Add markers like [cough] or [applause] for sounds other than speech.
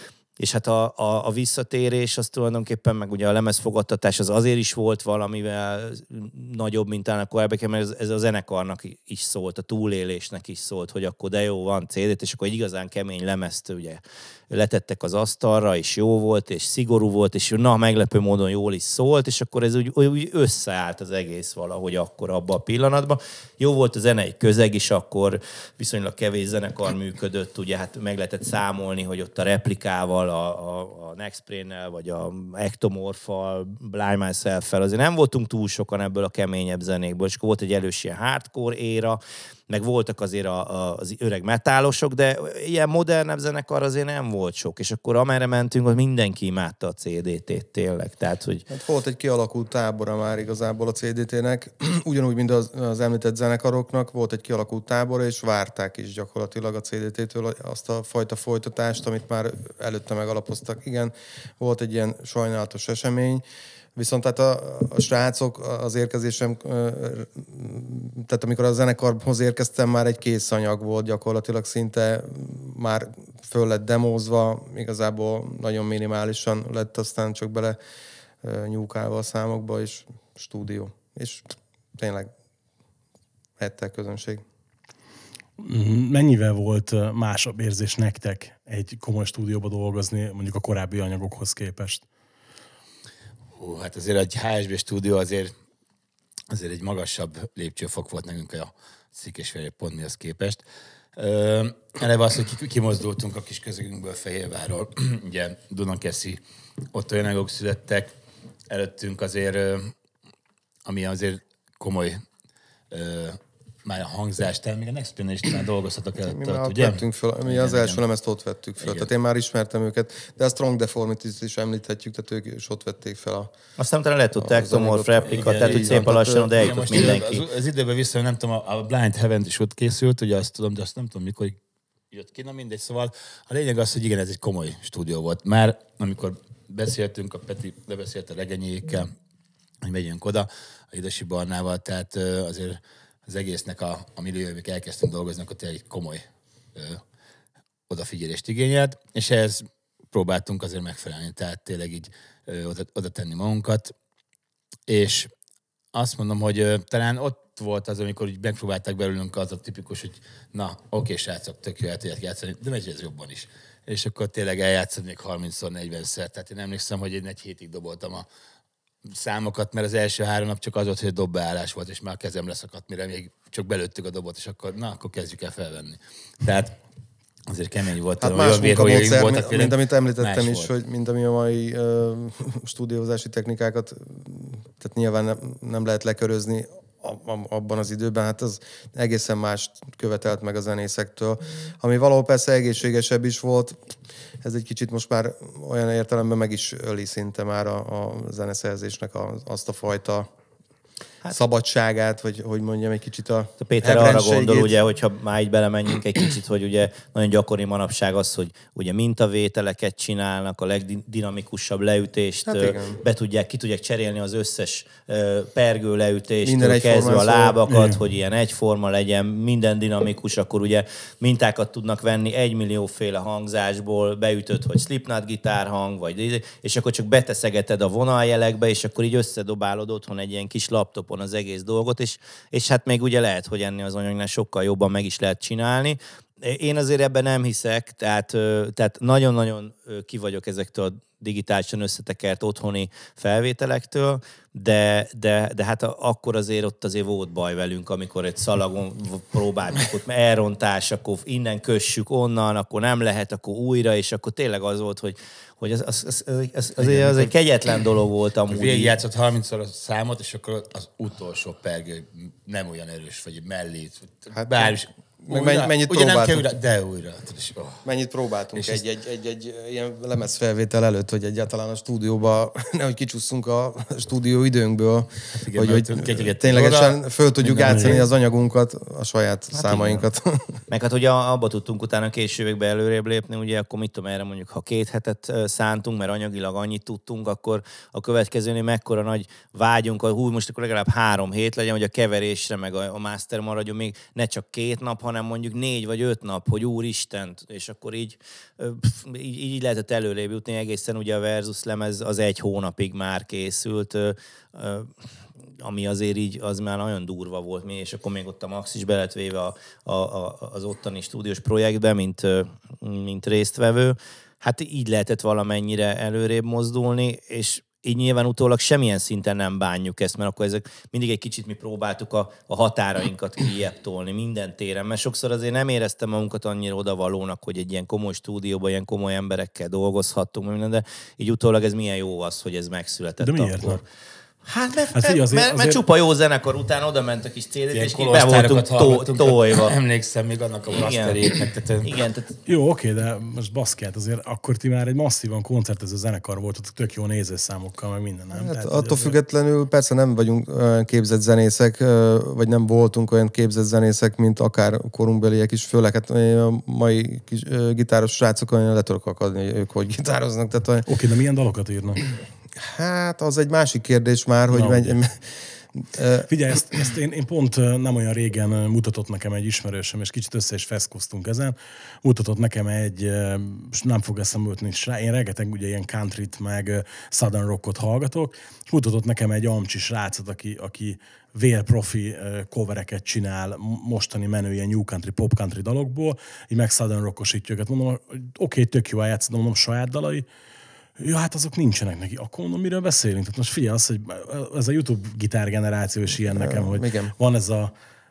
És hát a, a, a visszatérés az tulajdonképpen, meg ugye a lemezfogadtatás az azért is volt valamivel nagyobb, mint talán a korábbiak, mert ez, ez a zenekarnak is szólt, a túlélésnek is szólt, hogy akkor de jó, van CD-t, és akkor egy igazán kemény lemezt ugye letettek az asztalra, és jó volt, és szigorú volt, és na, meglepő módon jól is szólt, és akkor ez úgy, úgy összeállt az egész valahogy akkor abban a pillanatban. Jó volt a zenei közeg is, akkor viszonylag kevés zenekar működött, ugye hát meg lehetett számolni, hogy ott a replikával, a, a, a Nextbrain-nel, vagy a Ectomorphal, Blind Myself-fel, azért nem voltunk túl sokan ebből a keményebb zenékből, és volt egy elős ilyen hardcore éra, meg voltak azért a, a, az öreg metálosok, de ilyen modernebb zenekar azért nem volt sok, és akkor amerre mentünk, ott mindenki imádta a CDT-t tényleg, tehát hogy Hát volt egy kialakult tábora már igazából a CDT-nek, [clears throat] ugyanúgy, mint az, az említett zenekaroknak, volt egy kialakult tábora, és várták is gyakorlatilag a CDT-től azt a fajta folytatást, amit már előtte megalapoztak. Igen, volt egy ilyen sajnálatos esemény, Viszont tehát a, a srácok az érkezésem, tehát amikor a zenekarhoz érkeztem, már egy kész anyag volt gyakorlatilag szinte, már föl lett demózva, igazából nagyon minimálisan lett aztán csak bele nyúkálva a számokba, és stúdió. És tényleg ettel közönség. Mennyivel volt másabb érzés nektek egy komoly stúdióba dolgozni, mondjuk a korábbi anyagokhoz képest? Hú, hát azért egy HSB stúdió azért, azért egy magasabb lépcsőfok volt nekünk a Székesfehérre pont mihoz képest. Ö, eleve az, hogy kimozdultunk a kis közögünkből Fehérvárról, [clears throat] ugye Dunakeszi, ott olyan anyagok születtek, előttünk azért, ami azért komoly már a hangzást, még a Next is már dolgozhatok el. Mi már ugye? vettünk föl, mi igen, az első igen. lemezt ott vettük föl. Igen. Tehát én már ismertem őket, de a Strong Deformities is említhetjük, tehát ők is ott vették fel a... Aztán utána lett Ectomorph replika, tehát hogy szépen lassan oda eljutott mindenki. Az, az, időben vissza, nem tudom, a Blind Heaven is ott készült, ugye azt tudom, de azt nem tudom, mikor jött ki, na mindegy. Szóval a lényeg az, hogy igen, ez egy komoly stúdió volt. Már amikor beszéltünk, a Peti lebeszélt a legenyékkel, hogy megyünk oda, a Idasi Barnával, tehát azért az egésznek a, a millió, elkezdtünk dolgozni, akkor egy komoly ö, odafigyelést igényelt, és ehhez próbáltunk azért megfelelni, tehát tényleg így ö, oda, oda tenni magunkat, és azt mondom, hogy ö, talán ott volt az, amikor úgy megpróbálták belőlünk az a tipikus, hogy na, oké, srácok, tök jó el tudják játszani, de megy ez jobban is. És akkor tényleg eljátszod még 30-szor, 40-szer. Tehát én emlékszem, hogy én egy hétig doboltam a, számokat, mert az első három nap csak az volt, hogy dobbeállás volt, és már a kezem leszakadt, mire még csak belőttük a dobot, és akkor na, akkor kezdjük el felvenni. Tehát azért kemény volt. Hát más munkamódszer, mint, mint amit említettem is, volt. hogy mint ami a mai uh, [laughs] stúdiózási technikákat, tehát nyilván nem, nem lehet lekörözni abban az időben, hát az egészen más követelt meg a zenészektől. Ami valahol persze egészségesebb is volt, ez egy kicsit most már olyan értelemben meg is öli szinte már a, a zeneszerzésnek a, azt a fajta hát, szabadságát, vagy hogy mondjam, egy kicsit a A Péter arra gondol, ugye, hogyha már így belemenjünk egy kicsit, hogy ugye nagyon gyakori manapság az, hogy ugye mintavételeket csinálnak, a legdinamikusabb leütést hát be tudják, ki tudják cserélni az összes pergő leütést, kezdve a lábakat, igen. hogy ilyen egyforma legyen, minden dinamikus, akkor ugye mintákat tudnak venni egy millióféle hangzásból, beütött, hogy Slipknot gitárhang, vagy és akkor csak beteszegeted a vonaljelekbe, és akkor így összedobálod otthon egy ilyen kis laptop laptopon az egész dolgot, és, és hát még ugye lehet, hogy ennél az anyagnál sokkal jobban meg is lehet csinálni. Én azért ebben nem hiszek, tehát, tehát nagyon-nagyon ki vagyok ezektől a digitálisan összetekert otthoni felvételektől, de, de, de hát akkor azért ott azért volt baj velünk, amikor egy szalagon próbáltuk ott elrontás, akkor innen kössük onnan, akkor nem lehet, akkor újra, és akkor tényleg az volt, hogy, hogy az, az, az, az, az, az, az egy kegyetlen dolog volt amúgy. Végigjátszott 30-szor a számot, és akkor az utolsó pergő nem olyan erős, vagy mellé. Hát, bár is, meg újra, mennyit ugye próbáltunk. nem kell újra, de újra. És, oh. Mennyit próbáltunk és egy, egy, egy, egy, ilyen lemezfelvétel előtt, hogy egyáltalán a stúdióba, [laughs] nehogy kicsusszunk a stúdió időnkből, hát igen, hogy, hogy ténylegesen oda, föl tudjuk játszani az anyagunkat, a saját hát számainkat. Igen. [laughs] Meg hát ugye abba tudtunk utána későbbekbe előrébb lépni, ugye akkor mit tudom erre mondjuk, ha két hetet szántunk, mert anyagilag annyit tudtunk, akkor a következőnél mekkora nagy vágyunk, hogy hú, most akkor legalább három hét legyen, hogy a keverésre, meg a, a master maradjon még ne csak két nap, hanem mondjuk négy vagy öt nap, hogy úristen, és akkor így, így, így lehetett előrébb jutni, egészen ugye a Versus lemez az egy hónapig már készült, ami azért így, az már nagyon durva volt mi, és akkor még ott a Max is beletvéve a, a, a, az ottani stúdiós projektbe, mint, mint résztvevő. Hát így lehetett valamennyire előrébb mozdulni, és így nyilván utólag semmilyen szinten nem bánjuk ezt, mert akkor ezek mindig egy kicsit mi próbáltuk a, a határainkat kijebb tolni minden téren, mert sokszor azért nem éreztem magunkat annyira odavalónak, hogy egy ilyen komoly stúdióban ilyen komoly emberekkel dolgozhattunk, minden, de így utólag ez milyen jó az, hogy ez megszületett de miért? akkor. Hát mert, Hát azért- mert, mert azért- csupa jó zenekar után oda ment a kis cd és ki be voltunk tó. Emlékszem még annak a blasteréknek. Tehát, Igen, tehát Jó, oké, de most baszkát, azért akkor ti már egy masszívan koncertező zenekar voltatok, tök jó nézőszámokkal, meg minden, nem? Hát Tehát, attól azért- függetlenül persze nem vagyunk olyan képzett zenészek, vagy nem voltunk olyan képzett zenészek, mint akár korunkbeliek is, főleg hát a mai kis gitáros srácok olyan le tudok akadni, hogy ők hogy gitároznak. Tehát, Oké, de milyen dalokat írnak? Hát az egy másik kérdés már, hogy Na, megy, [laughs] Figyelj, ezt, ezt én, én pont nem olyan régen mutatott nekem egy ismerősöm, és kicsit össze is feszkoztunk ezen. Mutatott nekem egy, nem fog eszembe jutni, srá- én rengeteg ugye ilyen countryt, meg southern rockot hallgatok, és mutatott nekem egy amcsi srácot, aki, aki vérprofi covereket csinál mostani menő ilyen new country, pop country dalokból, így meg southern rockosítja őket. Mondom, hogy oké, okay, tök jó eljátszod, mondom, saját dalai, Ja, hát azok nincsenek neki. Akkor mondom, miről beszélünk? Tehát most figyelj az, hogy ez a YouTube gitárgeneráció is ilyen nekem, hogy igen. van ez a